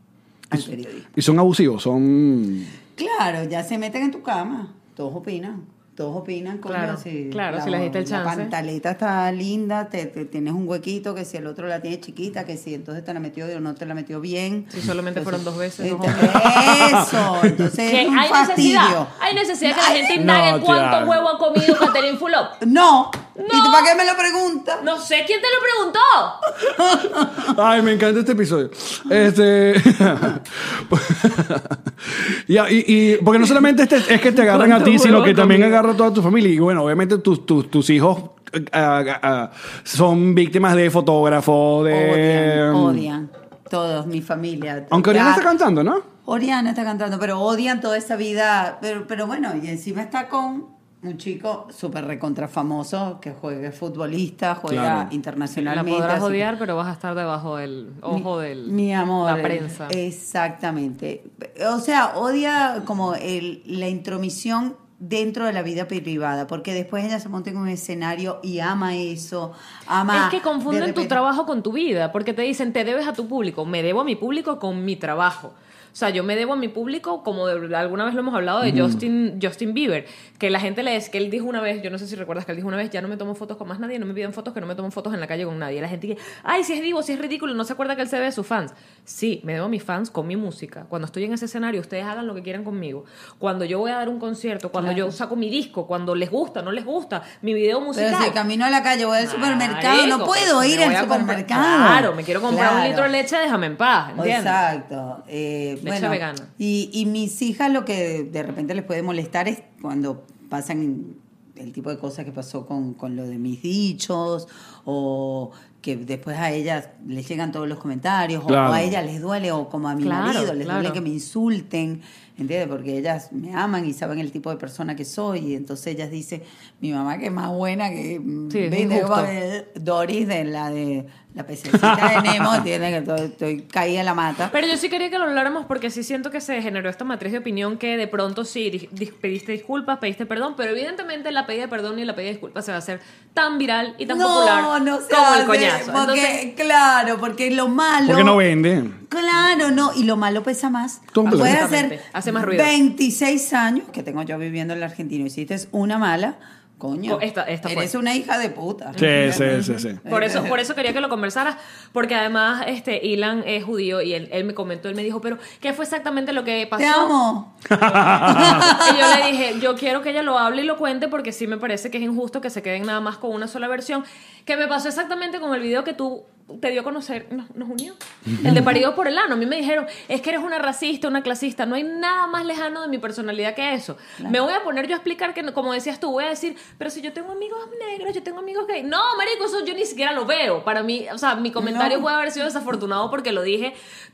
al periodismo. Y son abusivos, son... Claro, ya se meten en tu cama. Todos opinan. Todos opinan. coño, Claro, claro, si les diste el la chance. pantaleta está linda, te, te- tienes un huequito, que si el otro la tiene chiquita, que si entonces te la metió o no te la metió bien. Sí, solamente fueron dos veces, dos Entonces, eso. Entonces Que es un hay fastidio. necesidad, hay necesidad que la gente indague No, cuánto tía. huevo ha comido Catherine Fulop. No. ¿Y tú para qué me lo preguntas? No sé quién te lo preguntó. Ay, me encanta este episodio. Este. y, y- y- porque no solamente este- es que te agarran a ti, ¿Cuánto sino huevo que también comido? agarra a toda tu familia. Y bueno, obviamente tus, tus, tus hijos eh, ah, ah, son víctimas de fotógrafos, de. Odian, odian. Todos, mi familia. Eh, Aunque Ya- Oriana está cantando, ¿no? Oriana está cantando, pero odian toda esa vida. Pero, pero bueno, y encima está con un chico súper recontra famoso que juega es futbolista, juega Claro. La internacionalmente. podrás así que- odiar, pero vas a estar debajo del ojo del mi amor. eh, la prensa. Exactamente. O sea, odia como el, la intromisión dentro de la vida privada, porque después ella se monta en un escenario y ama eso, ama... es que confunden de tu repente- trabajo con tu vida, porque te dicen, te debes a tu público, me debo a mi público con mi trabajo. O sea, yo me debo a mi público, como de- alguna vez lo hemos hablado de Justin, Justin Bieber, que la gente le es que él dijo una vez, yo no sé si recuerdas que él dijo una vez, ya no me tomo fotos con más nadie, no me piden fotos, que no me tomo fotos en la calle con nadie. La gente que, ay, si es divo, si es ridículo, no se acuerda que él se debe a sus fans. Sí, me debo a mis fans con mi música. Cuando estoy en ese escenario, ustedes hagan lo que quieran conmigo. Cuando yo voy a dar un concierto, cuando yo saco mi disco, cuando les gusta, no les gusta, mi video musical. Pero si camino a la calle, voy al supermercado, no Marico, puedo pues, ir me al voy a comprar- supermercado. Claro, me quiero comprar un Claro. litro de leche, déjame en paz, ¿entiendes? Exacto. Eh, Leche bueno, vegana. Y, y mis hijas lo que de repente les puede molestar es cuando pasan el tipo de cosas que pasó con, con lo de mis dichos o que después a ellas les llegan todos los comentarios o- Claro. o a ellas les duele o como a mi Claro, marido les duele claro. que me insulten, ¿entiendes? Porque ellas me aman y saben el tipo de persona que soy y entonces ellas dicen, mi mamá que es más buena que mm, Sí, es vende injusto. va- eh, Doris de la de la pececita de Nemo tiene que estoy, estoy caída en la mata. Pero yo sí quería que lo habláramos porque sí siento que se generó esta matriz de opinión que de pronto sí di- di- pediste disculpas, pediste perdón, pero evidentemente la pedida de perdón y la pedida de disculpas se va a hacer tan viral y tan popular se como hace, el coñazo. Porque, Entonces, claro, porque lo malo. Porque no vende. Claro, no, y lo malo pesa más. Tómalo. Puedes Exactamente, hacer hace más ruido. 26 años que tengo yo viviendo en la Argentina. Hiciste una mala, coño. Oh, esta- esta fue. eres una hija de puta. Sí, sí, sí, sí. Por eso, por eso quería que lo conversaras, porque además este Ilan es judío y él, él me comentó, él me dijo, pero ¿qué fue exactamente lo que pasó? Te amo. Y yo le dije, yo quiero que ella lo hable y lo cuente porque sí me parece que es injusto que se queden nada más con una sola versión. Que me pasó exactamente con el video que tú te dio a conocer, nos, nos unió. El de Parido por el Ano. A mí me dijeron, es que eres una racista, una clasista. No hay nada más lejano de mi personalidad que eso. Me voy a poner yo a explicar que, no- como decías tú, voy a decir, pero si yo tengo amigos negros, yo tengo amigos gay. No, marico, eso yo ni siquiera lo veo. Para mí, o sea, mi comentario No. puede haber sido desafortunado porque lo dije